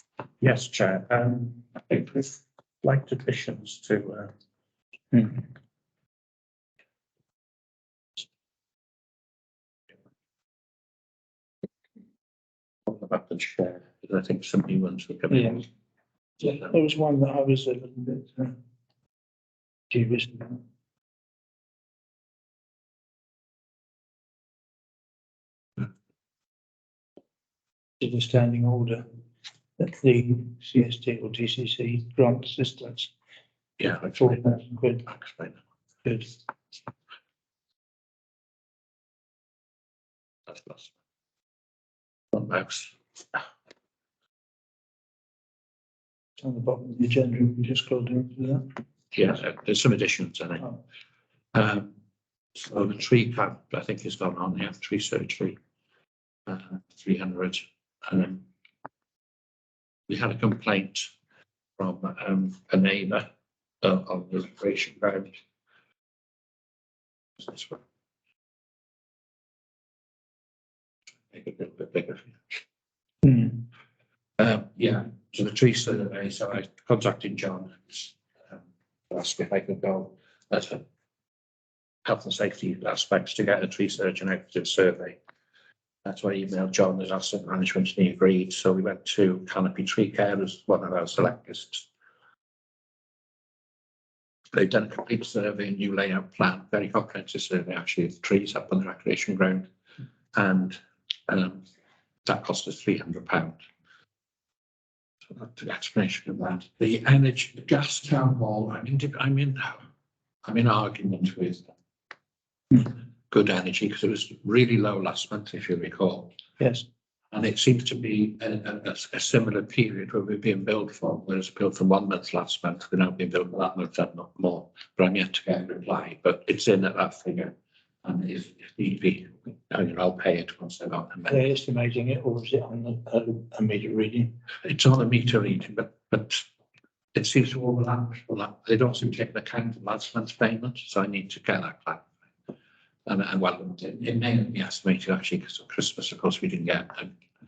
Yes, Chair, um, I think we'd like additions to, uh. Hmm. What About the chair, because I think somebody wants to come Yeah. in. Yeah, There was one that I was a little bit uh, dubious about. Did a standing order that the CST or DCC grant assistance Yeah, I at four explained that. thousand quid. I explained that. Good. That's that's- One mouse. It's on the bottom of the agenda, we just scrolled down to that. Yeah, there- there's some additions, I think. Oh, Um, so the tree count, I think, has gone on here, tree surgery, uh, three hundred. Um, we had a complaint from, um, a neighbour uh, of the recreation ground. Is This one. Make it a little bit bigger. hmm. Um, yeah, so the tree survey, so I contacted John. um, Asked if I could go as a health and safety aspects to get a tree surgeon out to do a survey. That's why I emailed John as asset management and he agreed, so we went to Canopy Tree Care as one of our selectors. They've done a complete survey, new layout plan, very comprehensive survey actually of the trees up on the recreation ground. And um, that cost us three hundred pound. So that's the explanation of that. The energy, the gas town hall, I'm in, I'm in, I'm in argument with good energy because it was really low last month, if you recall. Yes, And it seems to be a, a- a s- a similar period where we've been billed for, whereas billed for one month last month, we're now being billed for that month and not more. But I'm yet to get a reply, but it's in at that figure. And if, if need be, I mean, I'll pay it once I've got the money. they're estimating it, or is it on the, uh, immediate reading? it's on a meter reading, but, but it seems to overlap, overlap. They don't seem to take account of last month's payment, so I need to get that clarified. And, and well, it it may be estimated actually, because of Christmas, of course, we didn't get them.